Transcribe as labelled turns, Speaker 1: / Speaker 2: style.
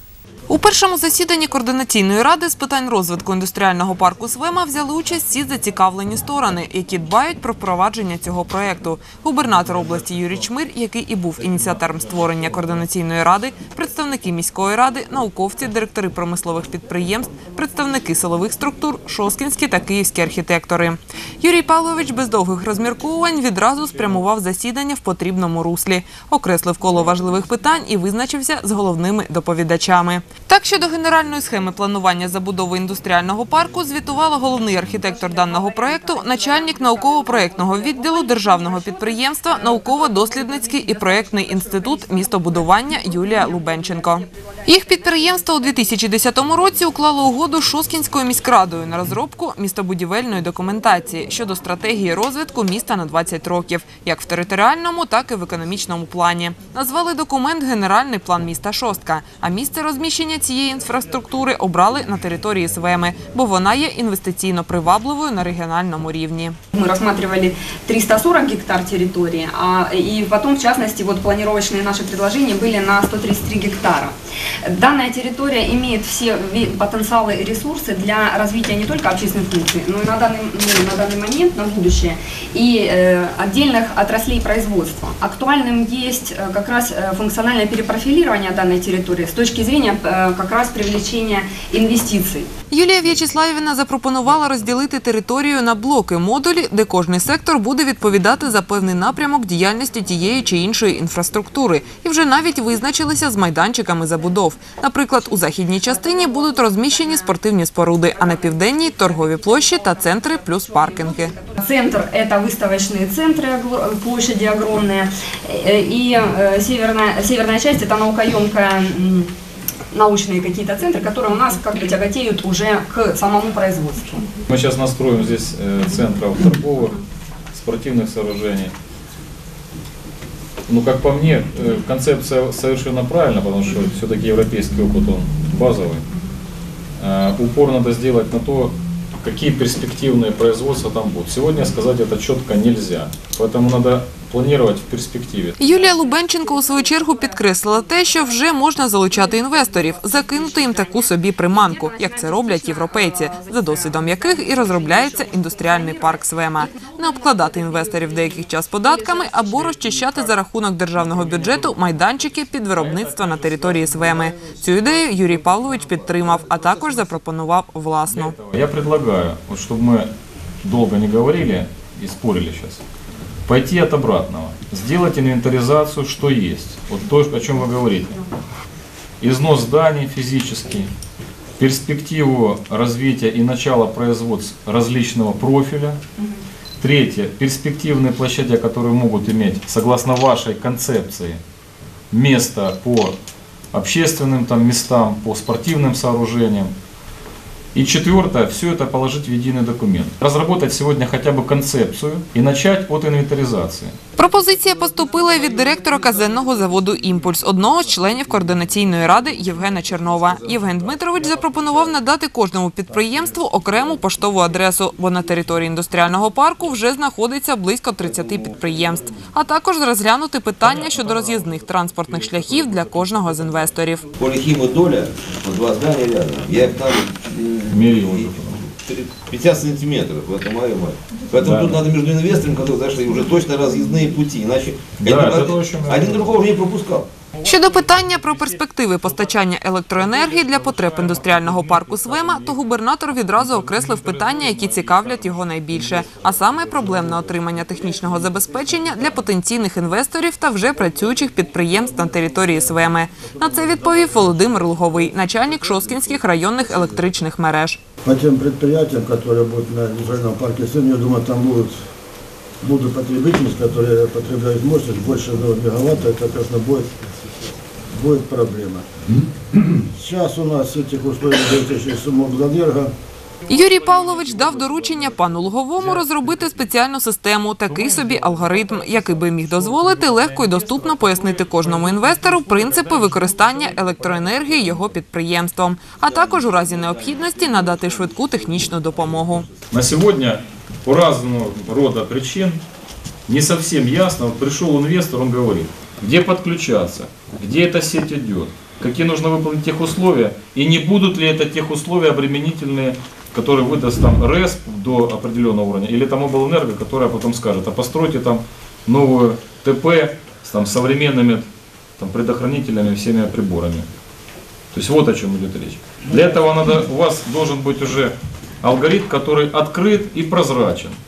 Speaker 1: У першому засіданні координаційної ради з питань розвитку індустріального парку Свема взяли участь всі зацікавлені сторони, які дбають про впровадження цього проєкту. Губернатор області Юрій Чмир, який і був ініціатором створення координаційної ради, представники міської ради, науковці, директори промислових підприємств, представники силових структур, шоскінські та київські архітектори. Юрій Павлович без довгих розмірковувань відразу спрямував засідання в потрібному руслі, окреслив коло важливих питань і визначився з головними доповідачами. Так, щодо генеральної схеми планування забудови індустріального парку звітувала головний архітектор даного проєкту, начальник науково-проєктного відділу державного підприємства Науково-дослідницький і проєктний інститут містобудування Юлія Лубенченко. Їх підприємство у 2010 році уклало угоду з Шоскінською міськрадою на розробку містобудівельної документації щодо стратегії розвитку міста на 20 років, як в територіальному, так і в економічному плані. Назвали документ Генеральний план міста Шостка, а місце розміщення розміщення цієї інфраструктури обрали на території СВМи, бо вона є інвестиційно привабливою на регіональному рівні.
Speaker 2: Ми розглядали 340 гектар території, а і потім, в частності, вот планировочные наші пропозиції були на 133 гектара. Данная территория имеет все потенциалы и ресурсы для развития не только общественных функций, но и на данный, ну, на данный момент, на будущее, и э, отдельных отраслей производства. Актуальным есть э, как раз э, функциональное перепрофилирование данной территории с точки зрения Е, как раз привлечения инвестиций.
Speaker 1: Юлія В'ячеславівна запропонувала розділити територію на блоки модулі, де кожний сектор буде відповідати за певний напрямок діяльності тієї чи іншої інфраструктури, і вже навіть визначилися з майданчиками забудов. Наприклад, у західній частині будуть розміщені спортивні споруди, а на південній торгові площі та центри плюс паркінги.
Speaker 2: Центр це виставочні центри, площаді огромні, і сіверна северна частина – це э, э, наукоємка научные какие-то центры, которые у нас как бы тяготеют уже к самому производству.
Speaker 3: Мы сейчас настроим здесь э, центров торговых, спортивных сооружений. Ну, как по мне, э, концепция совершенно правильна, потому что все-таки европейский опыт, он базовый. Э, Упор надо сделать на то, какие перспективные производства там будут. Сегодня сказать это четко нельзя, поэтому надо планировать в перспективе.
Speaker 1: Юлія Лубенченко у свою чергу підкреслила те, що вже можна залучати інвесторів, закинути їм таку собі приманку, як це роблять європейці, за досвідом яких і розробляється індустріальний парк Свема. Не обкладати інвесторів деякий час податками або розчищати за рахунок державного бюджету майданчики під виробництво на території Свеми. Цю ідею Юрій Павлович підтримав, а також запропонував власну.
Speaker 3: Я предлагаю, вот, чтобы мы долго не говорили и спорили сейчас, пойти от обратного, сделать инвентаризацию, что есть. Вот то, о чем вы говорите. Износ зданий физический, перспективу развития и начала производств различного профиля. Третье, перспективные площадя, которые могут иметь, согласно вашей концепции, место по общественным там, местам, по спортивным сооружениям. И четвертое, все это положить в единый документ. Разработать сегодня хотя бы концепцию и начать от інвентаризації.
Speaker 1: Пропозиція поступила від директора казенного заводу Імпульс, одного з членів координаційної ради Євгена Чернова. Євген Дмитрович запропонував надати кожному підприємству окрему поштову адресу, бо на території індустріального парку вже знаходиться близько 30 підприємств, а також розглянути питання щодо роз'їзних транспортних шляхів для кожного з інвесторів.
Speaker 4: Поліхімо доля, два здання рядом. Я їх там в
Speaker 3: уже.
Speaker 4: 50 сантиметров в этом аэма. Поэтому
Speaker 3: да.
Speaker 4: тут надо между инвесторами, которые зашли, уже точно разъездные пути, иначе
Speaker 3: да,
Speaker 4: один,
Speaker 3: это очень
Speaker 4: один другого не пропускал.
Speaker 1: Щодо питання про перспективи постачання електроенергії для потреб індустріального парку Свема, то губернатор відразу окреслив питання, які цікавлять його найбільше, а саме проблемне отримання технічного забезпечення для потенційних інвесторів та вже працюючих підприємств на території Свеми. На це відповів Володимир Луговий, начальник Шоскінських районних електричних мереж.
Speaker 5: По тим підприємствам, які будуть на індустріальному парку Свема, я думаю, там будуть будут потребители, которые потребляют мощность больше 2 мегаватта, это, конечно, будет будет проблема. Сейчас у нас этих условий действующих Самообленерго
Speaker 1: Юрій Павлович дав доручення пану Луговому розробити спеціальну систему, такий собі алгоритм, який би міг дозволити легко і доступно пояснити кожному інвестору принципи використання електроенергії його підприємством, а також у разі необхідності надати швидку технічну допомогу.
Speaker 3: На сегодня по разного рода причин не совсем ясно. Вот пришел инвестор, он говорит, где подключаться, где эта сеть идет, какие нужно выполнить тех условия, и не будут ли это тех условия обременительные, которые выдаст там РЭС до определенного уровня, или там облэнерго, которая потом скажет, а постройте там новую ТП с там, современными там, предохранителями, всеми приборами. То есть вот о чем идет речь. Для этого надо, у вас должен быть уже алгоритм, который открыт и прозрачен.